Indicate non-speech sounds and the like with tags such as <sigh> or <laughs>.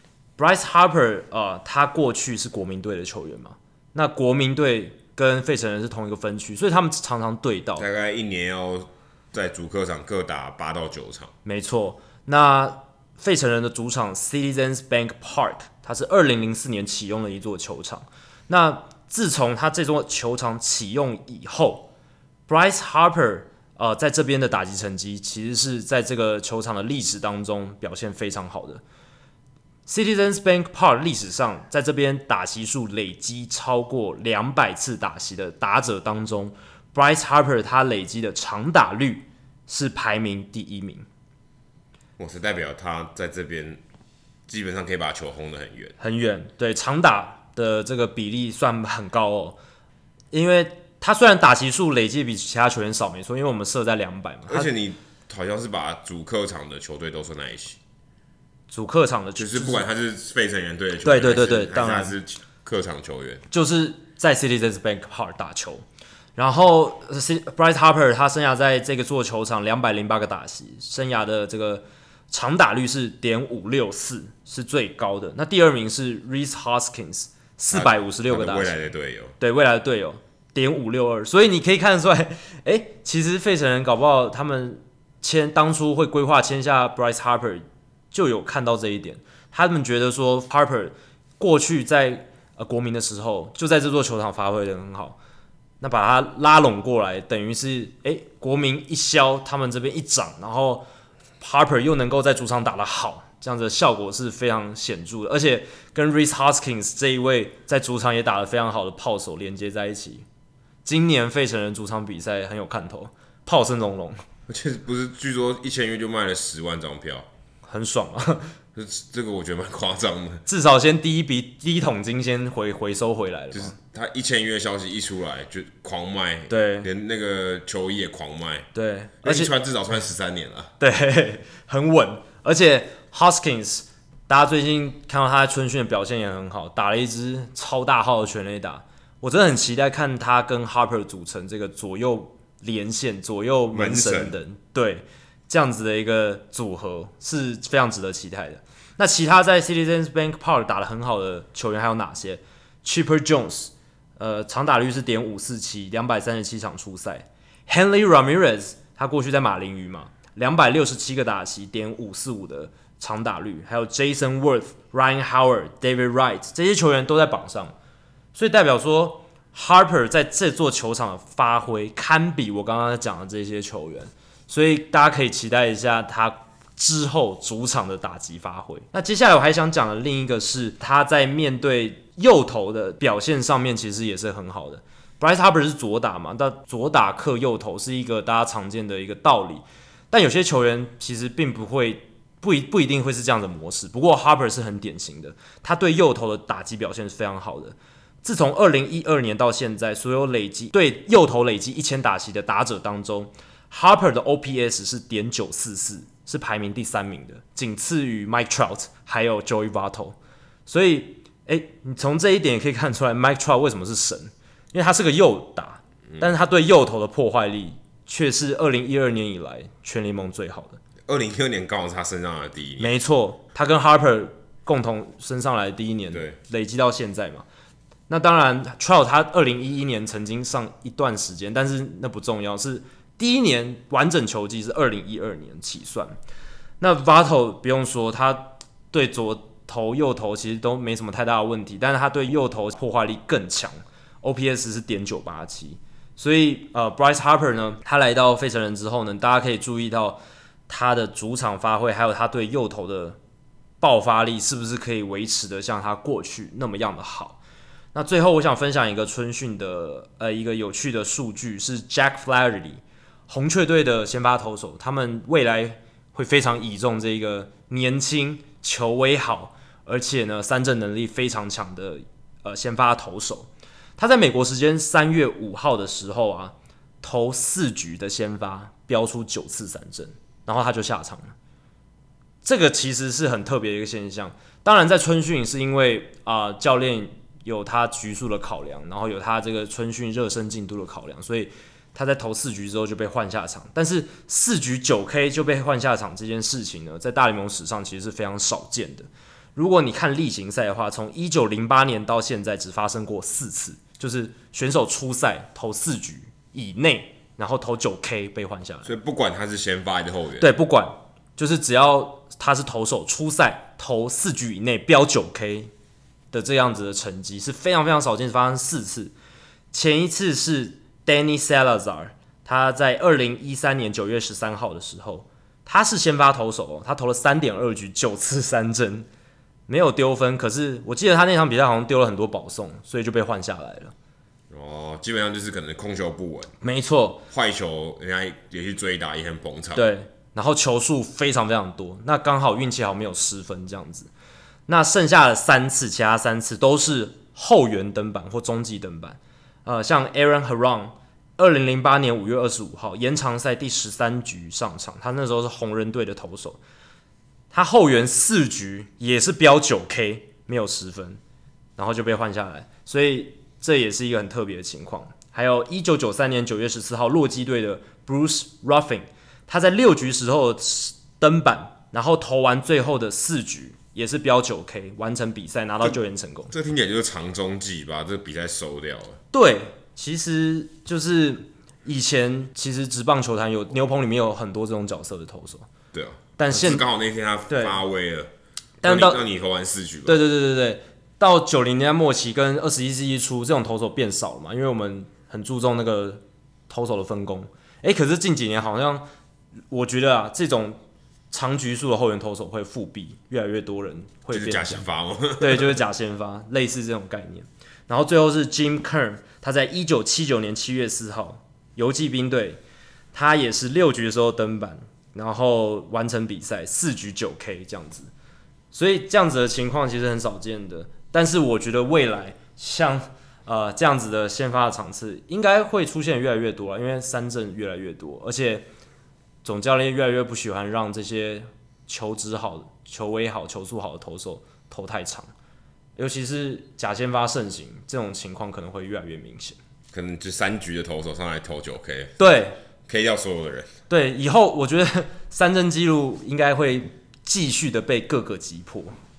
？Bryce Harper 啊、呃，他过去是国民队的球员嘛，那国民队跟费城人是同一个分区，所以他们常常对到。大概一年要在主客场各打八到九场，没错，那费城人的主场 Citizens Bank Park，它是二零零四年启用的一座球场。那自从他这座球场启用以后，Bryce Harper 呃在这边的打击成绩其实是在这个球场的历史当中表现非常好的。Citizens Bank Park 历史上在这边打席数累积超过两百次打席的打者当中，Bryce Harper 他累积的长打率是排名第一名。我是代表他在这边基本上可以把球轰得很远。很远，对长打的这个比例算很高哦，因为他虽然打席数累计比其他球员少，没错，因为我们设在两百嘛，而他且你好像是把主客场的球队都算在一起，主客场的就是不管他是费城人队的球对员，对对对还是当然还是他是客场球员，就是在 Citizens Bank Park 打球。然后呃，C- Bryce Harper 他生涯在这个座球场两百零八个打席，生涯的这个长打率是点五六四，是最高的。那第二名是 Reese Hoskins 四百五十六个他打的席，未来的队友。对未来的队友点五六二，所以你可以看得出来， <laughs> 哎、其实费城人搞不好他们签当初会规划签下 Bryce Harper 就有看到这一点，他们觉得说 Harper 过去在呃国民的时候就在这座球场发挥的很好，那把他拉拢过来，等于是哎、诶国民一消，他们这边一涨，然后 Harper 又能够在主场打得好，这样子的效果是非常显著的，而且跟 Reese Hoskins 这一位在主场也打得非常好的炮手连接在一起。今年费城人主场比赛很有看头，炮声隆隆，而且不是，据说一签约就卖了十万张票，很爽啊！这这个我觉得蛮夸张的。至少先第一笔第一桶金先回回收回来了就是嘛。他一签约消息一出来就狂卖，对连那个球衣也狂卖，对，而而且且穿至少穿十三年了。对，很稳。而且 Hoskins，大家最近看到他在春训的表现也很好，打了一支超大号的全垒打。我真的很期待看他跟 Harper 组成这个左右连线、左右门神门神的，对这样子的一个组合是非常值得期待的。那其他在 Citizens Bank Park 打得很好的球员还有哪些？Cheaper Jones，呃，长打率是点五四七，两百三十七场出赛。Henry Ramirez，他过去在马林鱼嘛，两百六十七个打席，点五四五的长打率，还有 Jason Worth、Ryan Howard、David Wright 这些球员都在榜上，所以代表说 Harper 在这座球场的发挥堪比我刚刚讲的这些球员，所以大家可以期待一下他。之后主场的打击发挥。那接下来我还想讲的另一个是他在面对右投的表现上面，其实也是很好的。Bryce Harper 是左打嘛，那左打克右投是一个大家常见的一个道理，但有些球员其实并不会。不一不一定会是这样的模式，不过 Harper 是很典型的，他对右投的打击表现是非常好的。自从二零一二年到现在，所有累积对右投累积一千打席的打者当中，Harper 的 OPS 是点九四四，是排名第三名的，仅次于 Mike Trout 还有 Joey Votto。所以，诶、你从这一点也可以看出来，Mike Trout 为什么是神。因为他是个右打，但是他对右投的破坏力却是二零一二年以来全联盟最好的。二零一二年刚好是他身上的第一年，没错，他跟 Harper 共同升上来的第一年对，累积到现在嘛。那当然，Trout 他二零一一年曾经上一段时间，但是那不重要，是第一年完整球季是二零一二年起算。那 Vato 不用说，他对左投右投其实都没什么太大的问题，但是他对右投破坏力更强，OPS 是点九八七。所以呃，Bryce Harper 呢，他来到费城人之后呢，大家可以注意到他的主场发挥，还有他对右投的爆发力是不是可以维持的像他过去那么样的好。那最后我想分享一个春训的呃一个有趣的数据是 Jack Flaherty 红雀队的先发投手，他们未来会非常倚重这个年轻、球威好，而且呢三振能力非常强的呃先发投手。他在美国时间三月五号的时候啊，投四局的先发，标出九次三振，然后他就下场了。这个其实是很特别的一个现象。当然，在春训是因为啊、教练有他局数的考量，然后有他这个春训热身进度的考量，所以他在投四局之后就被换下场。但是四局九 K 就被换下场这件事情呢，在大联盟史上其实是非常少见的。如果你看例行赛的话，从一九零八年到现在只发生过四次，就是选手出赛投四局以内，然后投九 K 被换下来。所以不管他是先发还是后援，对，不管就是只要他是投手出赛投四局以内标九 K 的这样子的成绩是非常非常少见，发生四次。前一次是 Danny Salazar，他在二零一三年九月十三号的时候，他是先发投手哦，他投了三点二局，九次三振，没有丢分。可是我记得他那场比赛好像丢了很多保送，所以就被换下来了。哦，基本上就是可能控球不稳，没错，坏球人家也去追打，也很捧场。，对，然后球数非常非常多，那刚好运气好没有失分这样子。那剩下的三次，其他三次都是后援登板或中继登板。呃，像 Aaron Haron，二零零八年五月二十五号延长赛第十三局上场，他那时候是红人队的投手，他后援四局也是标九 K，没有失分，然后就被换下来，所以这也是一个很特别的情况。还有一九九三年九月十四号，洛基队的 Bruce Ruffin，他在六局时候登板，然后投完最后的四局，也是标九 K 完成比赛，拿到救援成功。这听起来就是长中计把这个比赛收掉了。对，其实就是以前其实职棒球坛有牛棚里面有很多这种角色的投手，对啊，但是现刚好那天他对发威了，但让你到让你投完四局吧。对对对对对，到九零年代末期跟二十一世纪初，这种投手变少了嘛，因为我们很注重那个投手的分工。诶，可是近几年好像我觉得啊，这种长局数的后援投手会复辟，越来越多人会就是变假强先发嘛， <laughs> 对，就是假先发，类似这种概念。然后最后是 Jim Kern，他在一九七九年七月四号，游击兵队，他也是六局的时候登板，然后完成比赛，四局九 K 这样子。所以这样子的情况其实很少见的，但是我觉得未来像呃这样子的先发的场次应该会出现越来越多啊，因为三振越来越多，而且总教练越来越不喜欢让这些球质好、球威好、球速好的投手投太长，尤其是假先发盛行这种情况可能会越来越明显。可能就三局的投手上来投九 K，K 对掉所有的人。对，以后我觉得三振记录应该会继续的被各个击破。